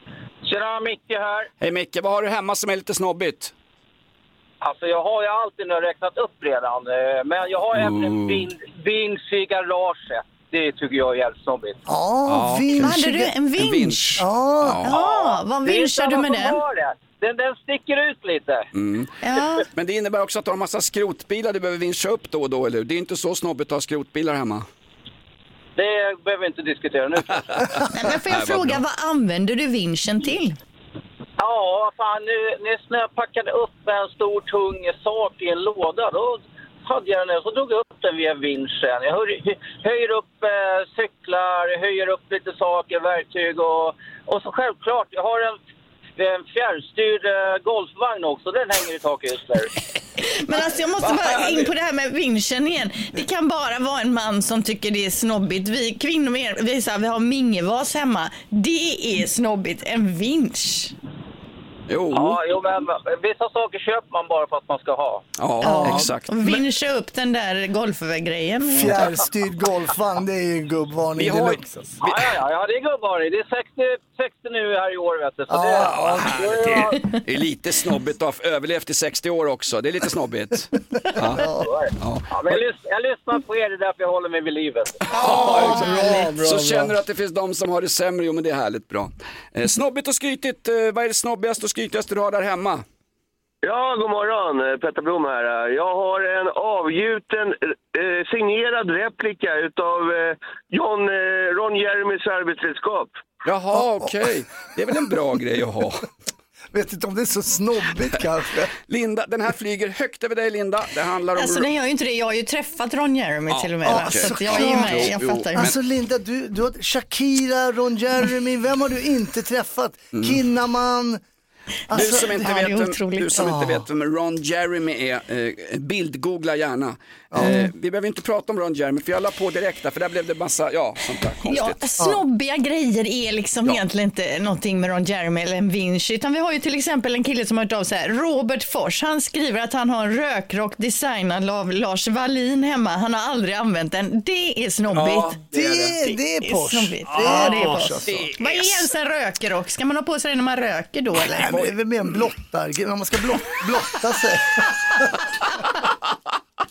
Tjena, Micke här. Hej Micke, vad har du hemma som är lite snobbigt? Alltså jag har ju alltid nu räknat upp redan, eh, men jag har även en vin, vinsch i garaget. Det tycker jag är jävligt snobbigt. Ja, vinsch. Hade du en vinsch? vinsch. Ja, Ja, vad vinschar du med den? Den, den sticker ut lite. Ja. Men det innebär också att du har en massa skrotbilar du behöver vinscha upp då och då, eller hur? Det är inte så snobbigt att ha skrotbilar hemma. Det behöver vi inte diskutera nu. Nej, men får jag vad fråga, bra. vad använder du vinschen till? ja, fan, nu, nyss när jag packade upp en stor tung sak i en låda, då hade jag den och så drog jag upp den via vinschen. Jag höj, höjer upp eh, cyklar, höjer upp lite saker, verktyg och, och så självklart, jag har en, en fjärrstyrd eh, golfvagn också, den hänger i taket just nu. Men alltså jag måste bara in på det här med vinschen igen. Det kan bara vara en man som tycker det är snobbigt. Vi kvinnor, vi, så här, vi har mingevas hemma. Det är snobbigt. En vinsch. Jo, Ja, jo, men vissa saker köper man bara för att man ska ha. ja, exakt. Vinscha upp den där golfgrejen. Fjärrstyrd golfvagn, det är ju gubbvarning Vi har- deluxe. Alltså. Ja, ja, ja, ja det är gubbar. Det är 60, 60 nu här i år, vet du. Så Ja, det, ja, ja, ja, Det är lite snobbigt att ha överlevt i 60 år också. Det är lite snobbigt. Ja. ja, men jag, lys jag lyssnar på er, det är därför jag håller mig vid livet. bra, bra, Så bra. känner du att det finns de som har det sämre, jo men det är härligt bra. Eh, snobbigt och skrytigt, eh, vad är det snobbigaste och skrytigaste du har där hemma? Ja, god morgon. Eh, Petter Blom här. Jag har en avgjuten eh, signerad replika utav eh, John, eh, Ron Jeremys arbetsredskap. Jaha, okej. Det är väl en bra grej att ha. Vet inte om det är så snobbigt kanske. Linda, den här flyger högt över dig Linda. Det handlar om... Alltså den gör ju inte det. Jag har ju träffat Ron Jeremy till och med. Ja, va? Så att jag är ju med. Jag Jo, fattar ju. Alltså Linda, du, du har Shakira, Ron Jeremy, vem har du inte träffat? Mm. Kinnaman. Du Alltså, som, inte vet, vem, du som inte vet vem Ron Jeremy är, eh, bildgoogla gärna. Eh, vi behöver inte prata om Ron Jeremy för jag la på direkt där, för där blev det massa, ja, sånt där Ja, konstigt. snobbiga grejer är liksom Ja. egentligen inte någonting med Ron Jeremy eller en vinsch. Utan vi har ju till exempel en kille som har hört av sig här, Robert Fors. Han skriver att han har en rökrock designad av Lars Wallin hemma. Han har aldrig använt den. Det är snobbigt. Ja, det, är, det är Det är Porsche. snobbigt. Ja, det är Porsche, alltså. Vad är ens en rökrock? Ska man ha på sig den när man röker då eller? Nej, men det är väl mer en blottar, när man ska blott, blotta sig.